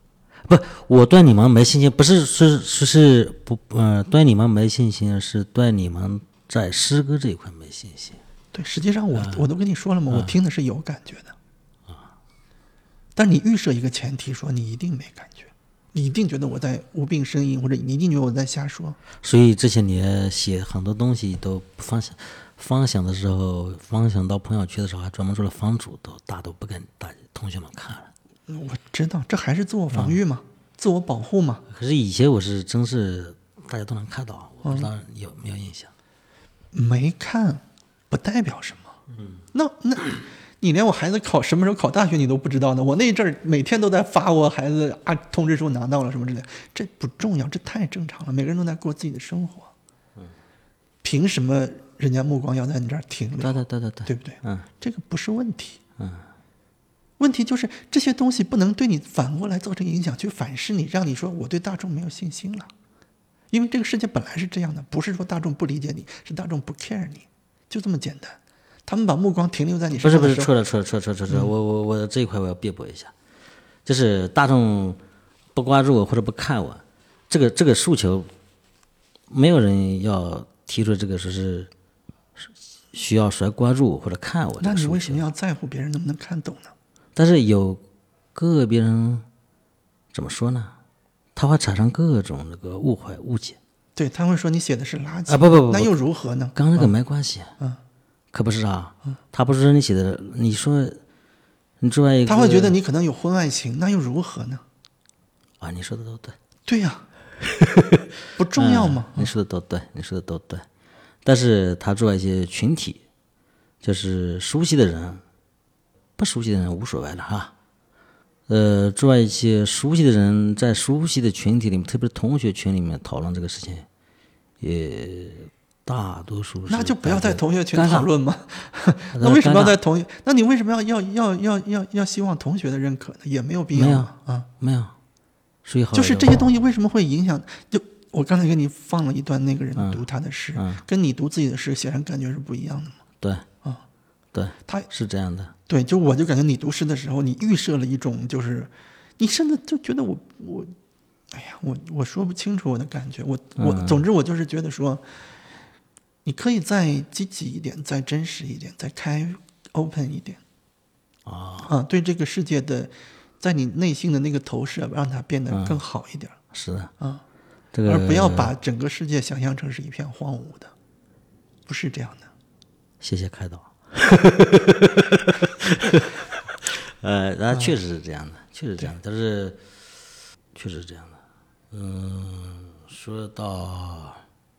不，我对你们没信心，不是是是是不，呃，对你们没信心，是对你们在诗歌这一块没信心。对，实际上我我都跟你说了嘛，我听的是有感觉的啊。但你预设一个前提，说你一定没感觉，你一定觉得我在无病呻吟，或者你一定觉得我在瞎说。所以这些年写很多东西都不分享，分享的时候，方想到朋友圈的时候，还专门做了房主，都大都不跟大同学们看了。我知道，这还是自我防御嘛，自我保护嘛。可是以前我是真是大家都能看到，我不知道有没有印象。没看，不代表什么。嗯，那那。你连我孩子考什么时候考大学你都不知道呢？我那阵儿每天都在发我孩子啊通知书拿到了什么之类，这不重要，这太正常了。每个人都在过自己的生活，凭什么人家目光要在你这儿停留？对对对对对，对不对？嗯，这个不是问题。嗯，问题就是这些东西不能对你反过来造成影响，去反噬你，让你说我对大众没有信心了。因为这个世界本来是这样的，不是说大众不理解你，是大众不 care 你。就这么简单。他们把目光停留在你身上不是不是，错了错了错了错了错了，我我我这一块我要辩驳一下，就是大众不关注我或者不看我，这个这个诉求，没有人要提出这个说是是需要谁关注我或者看我那你为什么，要在乎别人能不能看懂呢？但是有个别人怎么说呢？他会产生各种那个误会误解对，他会说你写的是垃圾啊不不不不那又如何呢？刚那个没关系，嗯，可不是啊，他不是说你写的，你说你作为一个他会觉得你可能有婚外情，那又如何呢？啊，你说的都对。对呀、不重要吗？你说的都对，你说的都对，但是他作为一些群体，就是熟悉的人，不熟悉的人无所谓了哈。呃，作为一些熟悉的人，在熟悉的群体里面，特别是同学群里面讨论这个事情，也大多数是那就不要在同学群讨论嘛。那 那为什么要在同学？那你为什么要要要要要要希望同学的认可呢？也没有必要啊。没有？所以好就是这些东西为什么会影响？就我刚才给你放了一段那个人读他的诗，嗯跟你读自己的诗显然感觉是不一样的嘛。对啊，对，他是这样的，对，就我就感觉你读诗的时候，你预设了一种就是，你甚至就觉得我我，哎呀，我我说不清楚我的感觉，我我总之我就是觉得说，你可以再积极一点，再真实一点，再开 open 一点啊啊，对这个世界的，在你内心的那个投射，让它变得更好一点。是的，啊，这个而不要把整个世界想象成是一片荒芜的，不是这样的。谢谢开导。呃，然后确实是这样的，确实这样的，但是确实是这样的。嗯，说到